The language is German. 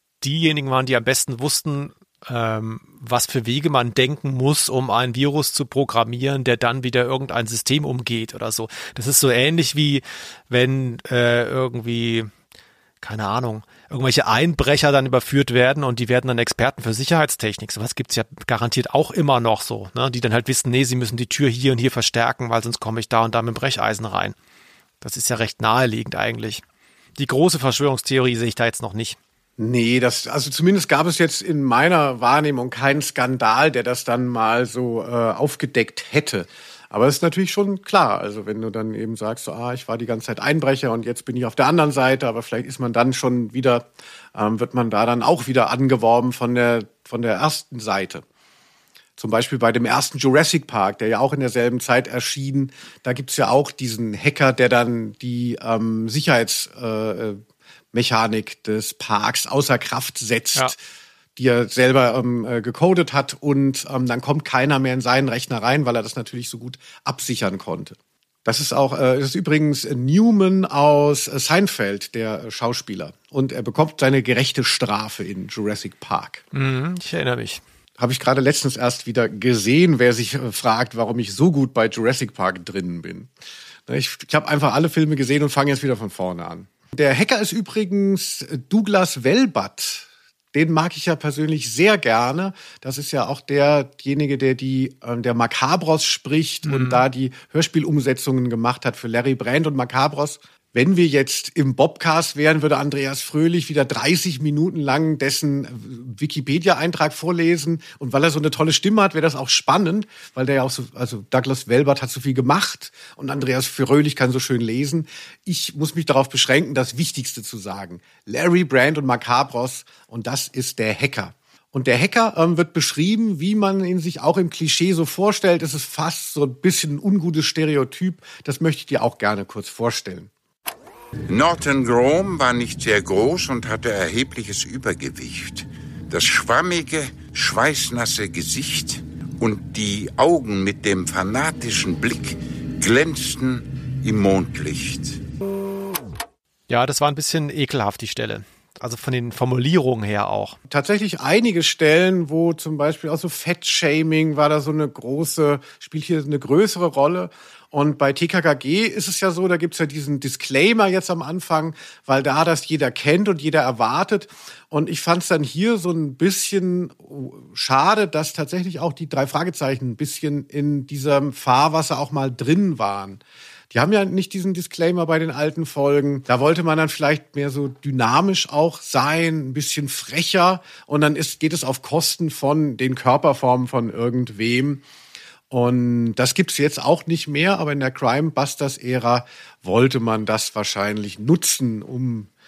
diejenigen waren, die am besten wussten, ähm, was für Wege man denken muss, um ein Virus zu programmieren, der dann wieder irgendein System umgeht oder so. Das ist so ähnlich wie wenn äh, irgendwie, keine Ahnung, irgendwelche Einbrecher dann überführt werden und die werden dann Experten für Sicherheitstechnik. Sowas gibt's ja garantiert auch immer noch so, ne? die dann halt wissen, nee, sie müssen die Tür hier und hier verstärken, weil sonst komme ich da und da mit dem Brecheisen rein. Das ist ja recht naheliegend eigentlich. Die große Verschwörungstheorie sehe ich da jetzt noch nicht. Nee, das, also zumindest gab es jetzt in meiner Wahrnehmung keinen Skandal, der das dann mal so äh, aufgedeckt hätte. Aber es ist natürlich schon klar, also wenn du dann eben sagst, so, ah, ich war die ganze Zeit Einbrecher und jetzt bin ich auf der anderen Seite, aber vielleicht ist man dann schon wieder, ähm, wird man da dann auch wieder angeworben von der, von der ersten Seite. Zum Beispiel bei dem ersten Jurassic Park, der ja auch in derselben Zeit erschien, da gibt's ja auch diesen Hacker, der dann die ähm, Sicherheits, äh, Mechanik des Parks außer Kraft setzt. Ja die er selber ähm, äh, gecodet hat und ähm, dann kommt keiner mehr in seinen Rechner rein, weil er das natürlich so gut absichern konnte. Das ist auch, äh, das ist übrigens Newman aus äh, Seinfeld, der Schauspieler. Und er bekommt seine gerechte Strafe in Jurassic Park. Mhm, ich erinnere mich. Habe ich gerade letztens erst wieder gesehen, wer sich äh, fragt, warum ich so gut bei Jurassic Park drinnen bin. Ich, ich habe einfach alle Filme gesehen und fange jetzt wieder von vorne an. Der Hacker ist übrigens Douglas Welbert. Den mag ich ja persönlich sehr gerne. Das ist ja auch derjenige, der die äh, der Macabros spricht mhm. und da die Hörspielumsetzungen gemacht hat für Larry Brand und Macabros wenn wir jetzt im Bobcast wären, würde Andreas Fröhlich wieder 30 Minuten lang dessen Wikipedia-Eintrag vorlesen. Und weil er so eine tolle Stimme hat, wäre das auch spannend, weil der ja auch so, also Douglas Welbert hat so viel gemacht und Andreas Fröhlich kann so schön lesen. Ich muss mich darauf beschränken, das Wichtigste zu sagen. Larry Brand und Macabros und das ist der Hacker. Und der Hacker ähm, wird beschrieben, wie man ihn sich auch im Klischee so vorstellt. Es ist fast so ein bisschen ein ungutes Stereotyp. Das möchte ich dir auch gerne kurz vorstellen. Norton Grom war nicht sehr groß und hatte erhebliches Übergewicht. Das schwammige, schweißnasse Gesicht und die Augen mit dem fanatischen Blick glänzten im Mondlicht. Ja, das war ein bisschen ekelhaft, die Stelle. Also von den Formulierungen her auch. Tatsächlich einige Stellen, wo zum Beispiel auch so Fettshaming war da so eine große, spielt hier eine größere Rolle. Und bei TKKG ist es ja so, da gibt's ja diesen Disclaimer jetzt am Anfang, weil da das jeder kennt und jeder erwartet. Und ich fand es dann hier so ein bisschen schade, dass tatsächlich auch die drei Fragezeichen ein bisschen in diesem Fahrwasser auch mal drin waren. Die haben ja nicht diesen Disclaimer bei den alten Folgen. Da wollte man dann vielleicht mehr so dynamisch auch sein, ein bisschen frecher. Und dann ist, geht es auf Kosten von den Körperformen von irgendwem. Und das gibt's jetzt auch nicht mehr, aber in der Crime Busters Ära wollte man das wahrscheinlich nutzen, um